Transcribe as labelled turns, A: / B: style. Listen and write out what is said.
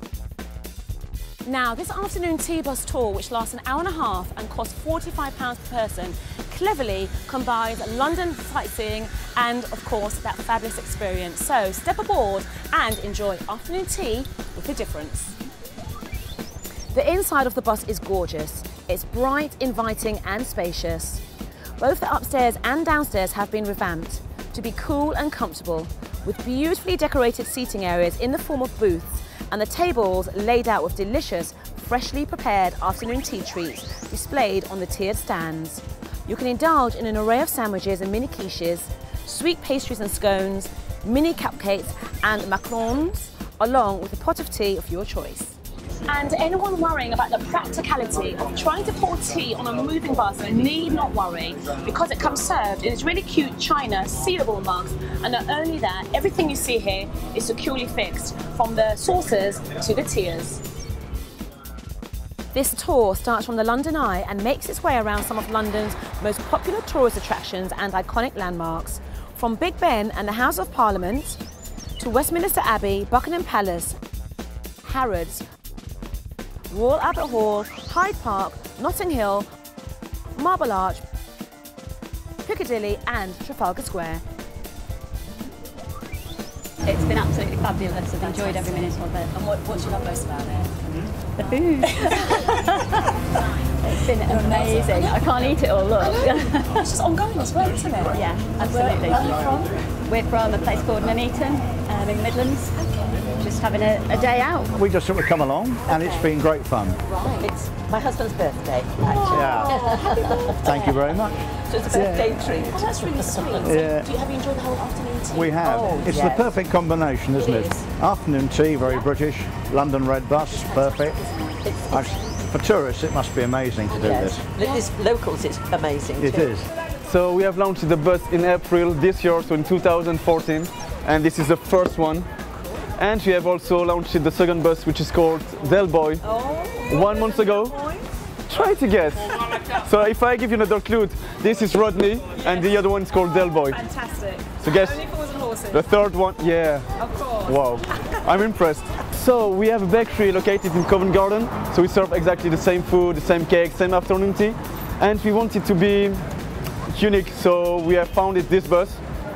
A: Now, this afternoon tea bus tour, which lasts an hour and a half and costs £45 per person, cleverly combines London sightseeing and, of course, that fabulous experience. So step aboard and enjoy afternoon tea with a difference. The inside of the bus is gorgeous. It's bright, inviting and spacious. Both the upstairs and downstairs have been revamped to be cool and comfortable, with beautifully decorated seating areas in the form of booths and the tables laid out with delicious, freshly prepared afternoon tea treats displayed on the tiered stands. You can indulge in an array of sandwiches and mini quiches, sweet pastries and scones, mini cupcakes and macarons, along with a pot of tea of your choice. And anyone worrying about the practicality of trying to pour tea on a moving bus need not worry because it comes served in its really cute china sealable mugs. And not only that, everything you see here is securely fixed from the saucers to the tiers. This tour starts from the London Eye and makes its way around some of London's most popular tourist attractions and iconic landmarks, from Big Ben and the House of Parliament to Westminster Abbey, Buckingham Palace, Harrods, Royal Albert Hall, Hyde Park, Notting Hill, Marble Arch, Piccadilly and Trafalgar Square.
B: It's been absolutely fabulous. I've enjoyed every minute of it.
A: And what, what do you love most about it?
B: The food. it's been amazing. I can't eat it all, look.
A: it's just ongoing as well, isn't it?
B: Yeah, absolutely.
A: Where are you from?
B: We're from a place called Nuneaton um, in the Midlands. Just having a, a, day out.
C: We just sort of come along and it's been great fun.
D: Right. It's my husband's birthday, actually.
C: Yeah. Thank you very much.
D: So it's a birthday
C: yeah.
D: treat.
A: Oh, that's really sweet. So
C: yeah.
A: do you, have you enjoyed the whole afternoon tea?
C: We have.
D: Oh,
C: it's
D: yes.
C: the perfect combination, isn't it?
D: it?
C: Is. Afternoon tea, very British. London Red Bus, perfect.
D: It's,
C: I, for tourists, it must be amazing to do
D: yes.
C: this.
D: This locals, it's amazing.
C: It
D: too.
C: is.
E: So we have launched the bus in April this year, so in 2014, and this is the first one. And we have also launched the second bus, which is called Del Boy,
A: oh,
E: one month ago. Try to guess. so if I give you another clue, this is Rodney, yes. and the other one is called Del Boy.
A: Fantastic.
E: So guess
A: Only fools and horses.
E: the third one. Yeah.
A: Of course.
E: Wow. I'm impressed. So we have a bakery located in Covent Garden. So we serve exactly the same food, the same cake, same afternoon tea, and we wanted it to be unique. So we have founded this bus